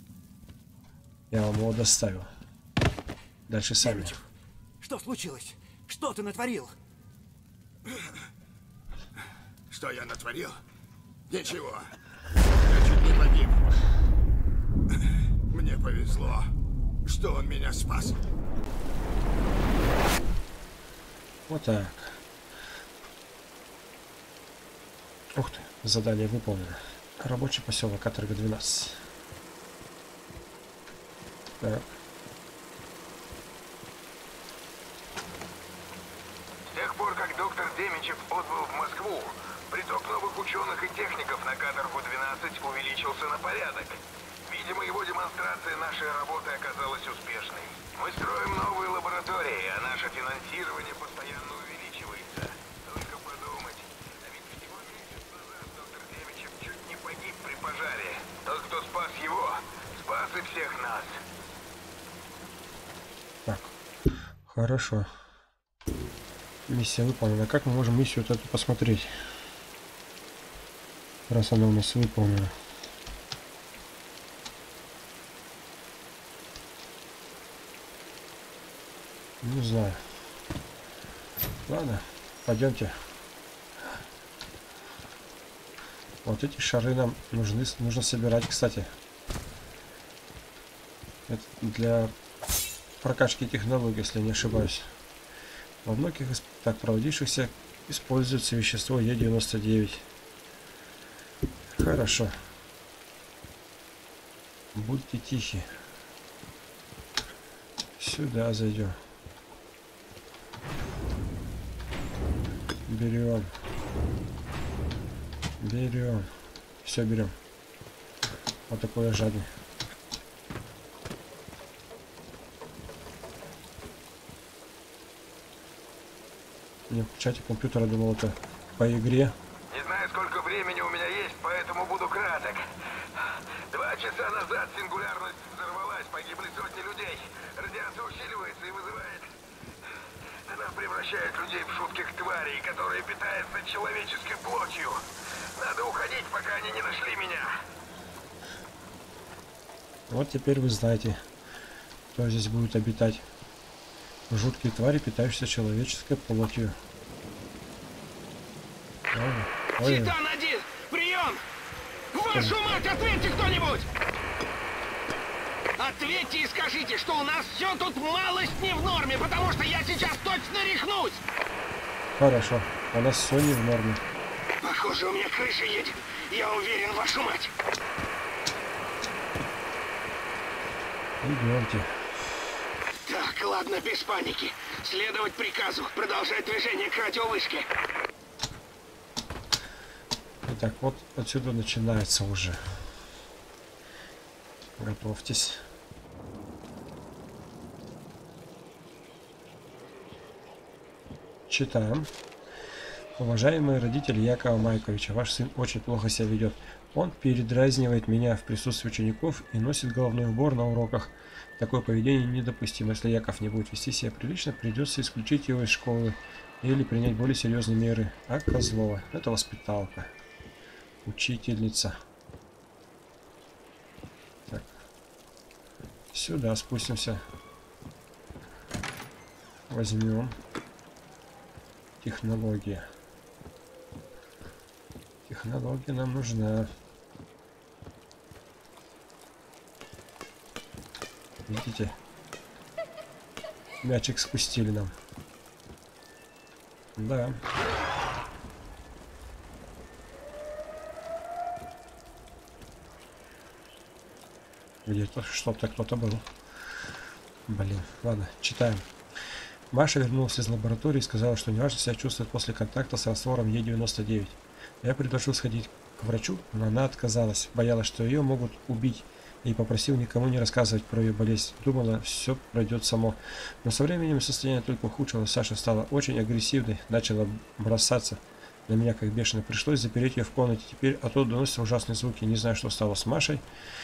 Я вам его доставил. Дальше сами. Что случилось? Что ты натворил? Что я натворил? Ничего. Я чуть не погиб. Мне повезло, что он меня спас. Вот так. Ух ты, задание выполнено. Рабочий поселок Каторга 12. Так. С тех пор, как доктор Демичев отбыл в Москву, приток новых ученых и техников на каторгу-12 увеличился на порядок. Видимо, его демонстрация нашей работы оказалась успешной. Мы строим новые лаборатории, а наше финансирование постоянно увеличивается. Только подумать, а ведь всего месяц назад доктор Демичев чуть не погиб при пожаре. Тот, кто спас его, спас и всех нас. Так. Хорошо. Миссия выполнена. Как мы можем миссию вот эту посмотреть? Раз она у нас выполнена. Не знаю. Ладно, пойдемте. Вот эти шары нам нужны, нужно собирать, кстати. Это для прокачки технологий, если не ошибаюсь. Во многих так проводившихся используется вещество Е99. Хорошо. Будьте тихи. Сюда зайдем. Берем. Берем. Все берем. Вот такой я жадный. Не включайте компьютер, я думал это по игре. Не знаю, сколько времени у меня поэтому буду краток. Два часа назад сингулярность взорвалась, погибли сотни людей. Радиация усиливается и вызывает... Она превращает людей в жутких тварей, которые питаются человеческой плотью. Надо уходить, пока они не нашли меня. Вот теперь вы знаете, кто здесь будет обитать. Жуткие твари, питающиеся человеческой плотью. Ой, ой, Титан-1! Прием! Вашу мать, ответьте кто-нибудь! Ответьте и скажите, что у нас все тут малость не в норме, потому что я сейчас точно рехнусь! Хорошо, у нас все не в норме. Похоже, у меня крыша едет. Я уверен, вашу мать. Идемте. Так, ладно, без паники. Следовать приказу. Продолжать движение к радиовышке. Итак, вот отсюда начинается уже. Готовьтесь. Читаем. Уважаемые родители Якова Майковича, ваш сын очень плохо себя ведет. Он передразнивает меня в присутствии учеников и носит головной убор на уроках. Такое поведение недопустимо. Если Яков не будет вести себя прилично, придется исключить его из школы или принять более серьезные меры. А Козлова – это воспиталка. Учительница. Так. Сюда спустимся. Возьмем. Технология. Технология нам нужна. Видите? Мячик спустили нам. Да. Где-то что-то кто-то был. Блин, ладно, читаем. Маша вернулась из лаборатории и сказала, что неважно себя чувствует после контакта с раствором Е99. Я предложил сходить к врачу, но она отказалась, боялась, что ее могут убить, и попросил никому не рассказывать про ее болезнь. Думала, все пройдет само. Но со временем состояние только ухудшилось, Саша стала очень агрессивной, начала бросаться на меня как бешено. Пришлось запереть ее в комнате. Теперь оттуда доносятся ужасные звуки. Не знаю, что стало с Машей.